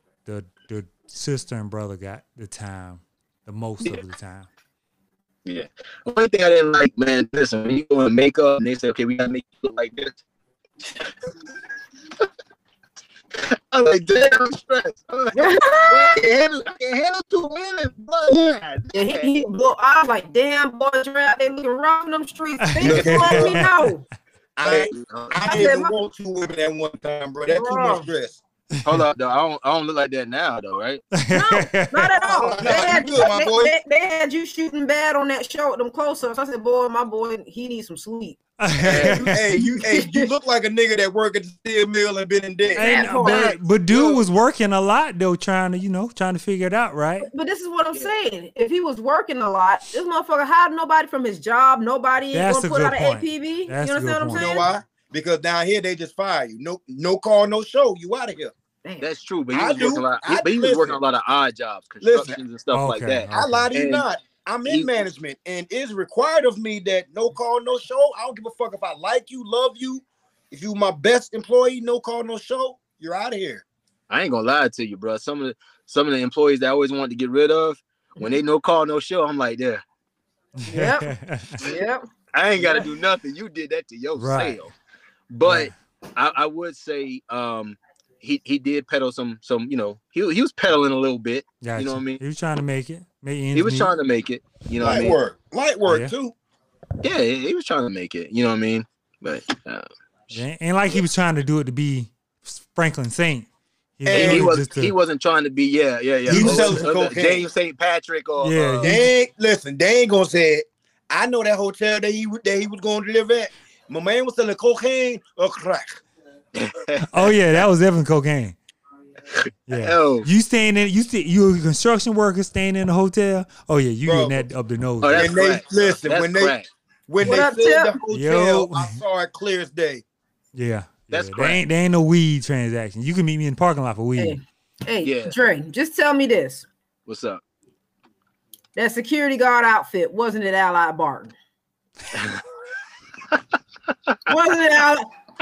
the the sister and brother got the time, the most of the time. Yeah. One thing I didn't like, man, listen, when you go in makeup and they say, okay, we gotta make you look like this. I'm like, damn, I'm stressed. I'm like, yeah, I can handle, I can handle two minutes, but yeah. he, he, well, I was like, damn, boy, Dre, they looking rough in them streets. They just let me know. I, Uh, I didn't want two women at one time, bro. That's too Bro. much stress. Hold up, though. I don't, I don't look like that now, though, right? Not at all. No, They had, you good, my they- boy. they- they had you shooting bad on that show with them close-ups. I said, boy, my boy, he needs some sleep. hey, hey, you, hey, you look like a nigga that work at the steel mill and been in debt. And- that but, part. but dude was working a lot though, trying to you know trying to figure it out, right? But this is what I'm saying. If he was working a lot, this motherfucker hired nobody from his job. Nobody ain't That's gonna a put out good an point. APB. That's a you understand good what I'm point. You saying? know why? Because down here they just fire you. No, no call, no show. You out of here. Damn. That's true, but he I was working do. a lot. I- but he was working a listen. lot of odd jobs, Listen. constructions and stuff like Okay, that. I lie to you And- not. I'm in You- management, and it's required of me that no call, no show. I don't give a fuck if I like you, love you. If you my best employee, no call, no show. You're out of here. I ain't gonna lie to you, bro. Some of the some of the employees that I always wanted to get rid of, when Mm-hmm. they no call, no show, I'm like, yeah, Yep. Yep. I ain't gotta do nothing. You did that to yourself. Right. But I, I would say um he, he did pedal some some, you know, he he was pedaling a little bit. Gotcha. what I mean? He was trying to make it. Make ends He was meet. trying to make it, you know. What I light mean? work, light work Yeah. too. Yeah, he he was trying to make it, you know what I mean? But uh, Ain't ain't like he was trying to do it to be Franklin Saint. He And And doing he it was just to- he wasn't trying to be yeah yeah yeah. He was Oh, selling uh, cocaine. James St. Patrick or Yeah, uh, he- They ain't listen. They ain't gonna say it. I know that hotel that he that he was going to live at. My man was selling cocaine or crack. Oh yeah, that was Evan cocaine. Yeah. oh, You staying in you stay, you a construction worker staying in a hotel? Oh yeah, you Bro. getting that up the nose. oh that's When they- crack. listen, that's when they- crack. When What they up, said Tip? the hotel, Yo. I saw it clear as day. yeah. That's yeah. crack. They ain't they ain't no weed transaction. You can meet me in the parking lot for weed. Hey, hey, Yeah. Dre, just tell me this. What's up? That security guard outfit wasn't it Ally Barton? wasn't it Ally?